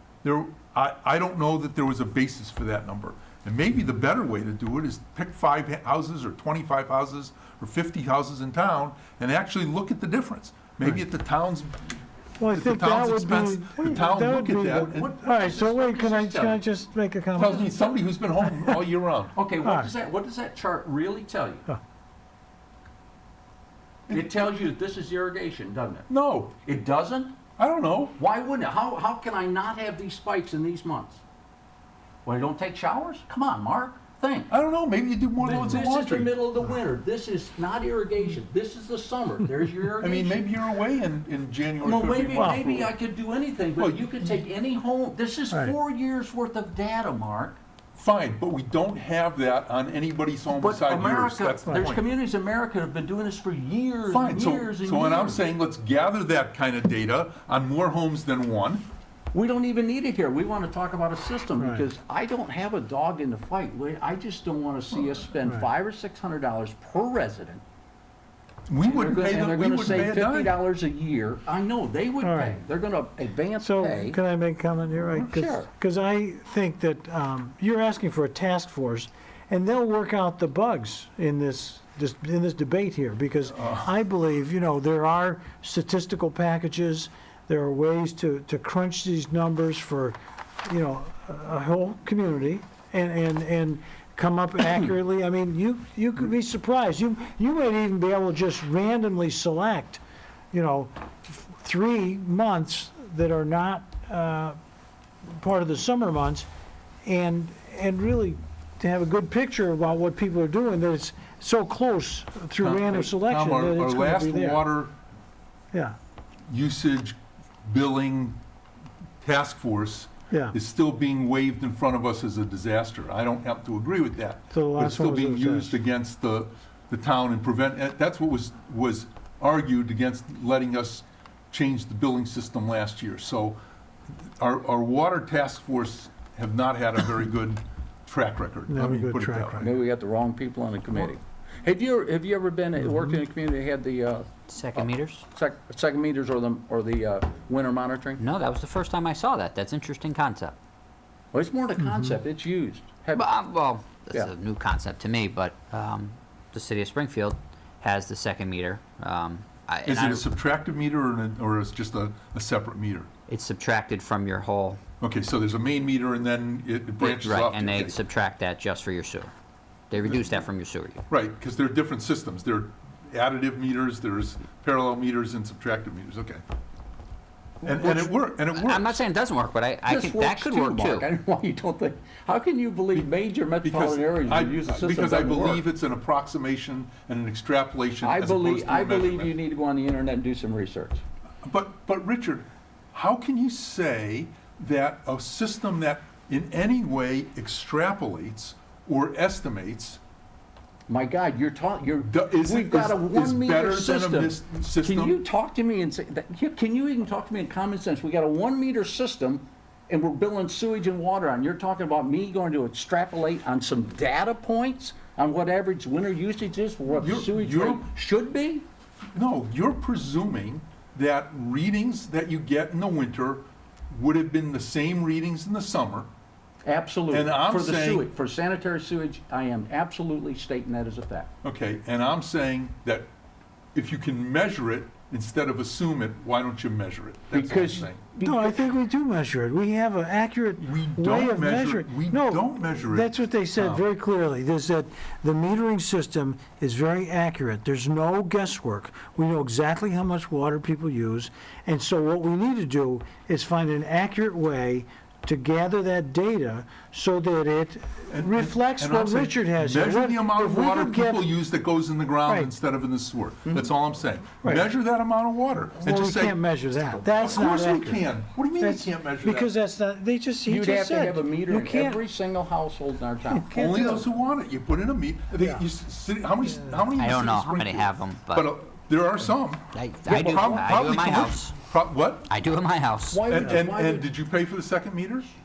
There, I, I don't know that there was a basis for that number. And maybe the better way to do it is pick five houses, or 25 houses, or 50 houses in town, and actually look at the difference. Maybe at the town's, Well, I at the think that town's would expense, be. the town that look would at be- that. and- All right, so wait, can I, can I just make a Tells me comment? somebody who's been home all year round. Okay, Alright. what does that, what does that chart really tell Huh. you? It tells you this is irrigation, doesn't it? No, It doesn't? I don't know. Why wouldn't it? How, how can I not have these spikes in these months? Well, I don't take showers? Come on, Mark, think. I don't know, maybe you do more loads of This is the laundry. middle of the winter. This is not irrigation. This is the summer. There's your I mean, irrigation. maybe you're away in, in January, Well, February. maybe, March. maybe I could do anything, Well, but you could take any home. This is Right. four years' worth of data, Mark. Fine, but we don't have that on anybody's home But beside yours, America, that's the there's point. communities in America that have been doing this for years Fine, and so, years and so when I'm years. saying, let's gather that kind of data on more homes than one, We don't even need it here. We want to talk about a system Right. because I don't have a dog in the fight. We- I just don't want to see us spend Right. five or six hundred dollars per resident. we And they're wouldn't gonna- pay and they're them, we gonna wouldn't pay save a fifty dime. dollars a year. I know, they would All pay. right. They're gonna advance So, pay. can I make a comment here? Right, 'cause- Sure. Cause I think that, um, you're asking for a task force and they'll work out the bugs in this, this, in this debate here. Because I believe, you know, there are statistical packages, there are ways to, to crunch these numbers for, you know, a a whole community and, and, and come up accurately. I mean, you, you could be surprised. You, you might even be able to just randomly select, you know, f- three months that are not uh, part of the summer months and, and really to have a good picture about what people are doing, that it's so close through Tom, random Tom, selection our- that Our it's going last to be there. water Yeah, usage billing task force yeah. is still being waved in front of us as a disaster. I don't have to agree with that. But So the it's last still one was a being used disaster. against the, the town and prevent, and that's what was, was argued against letting us change the billing system last year. So our, our water task force have not had a very good track record. Not Let a me good put it track that way. Maybe we got the wrong people on the committee. Have you, have you ever been, Mm-hmm. worked in a community that had the, uh, Oh. Second meters? sec, second meters or the, or the, uh, winter Mm-hmm. monitoring? No, that was the first time I saw that. That's interesting concept. Well, it's more the Mm-hmm. concept. It's used. Have- But, uh, well, that's Yeah. a new concept to me, but um, the city of Springfield has the second meter. Um, I, and Is it I- a subtractive meter or, an- or is it just a, a separate meter? it's subtracted from your whole Okay, so there's a main meter and then it- it branches right, off. Hmm. and to- they subtract that just for your sewer. They reduce that from your sewer. use. Right, because there are different systems. There are additive meters, there's parallel meters and subtractive meters, okay. And, and it worked, and it worked. I'm not saying it doesn't work, but I, I This think that works could too, work Mark. I too. don't know why you don't think. How can you believe major Because metropolitan areas I- would use a system Because I that doesn't believe work? it's an approximation and an extrapolation I as opposed believe, to I a believe you measurement. need to go on the internet and do some research. But, but Richard, how can you say that a system that in any way extrapolates or estimates My God, you're talking, you're, do- is, we've got a is- is one meter better than a system. mis- Can you system? talk to me and say, that- you- can you even talk to me in common sense? We got a one meter system and we're billing sewage and water on. You're talking about me going to extrapolate on some data points on what average winter usage is for what You're- sewage you're- rate should be? No, you're presuming that readings that you get in the winter would have been the same readings in the summer. Absolutely. And I'm For the saying- sewage- For sanitary sewage, I am absolutely stating that as a fact. Okay, and I'm saying that if you can measure it instead of assume it, why don't you measure it? That's what I'm Because, saying. No, I think we do measure it. We have an accurate We way don't of measure it. measuring. We No, don't measure it. Oh. That's what they said very clearly, is that the metering system is very accurate. There's no guesswork. We know exactly how much water people use. And so what we need to do is find an accurate way to gather that data so that it And- reflects and I'm what saying, Richard has. here. Measure What- the amount if of we water could get- people use that goes in the ground Right. Mm-hmm. instead of in the sewer. That's all I'm saying. Right. Measure that amount of water and Well, we just say, can't of measure that. That's not course accurate. we can. What do you mean you That's- can't measure that? Because that's not, they just, he You'd have just to said. have a meter you in can't- every single household in our town. can't Only do those who want it. You put in a meet, they, Yeah. you, s- city, how many, how many? in I the don't city know of how many Springfield? have 'em, but- uh, there are some. I, Yeah, I do, prob- I do probably at my commercial- house. prob- What? I do at my house. Why And, would, and, why and would, did you pay for the second meter?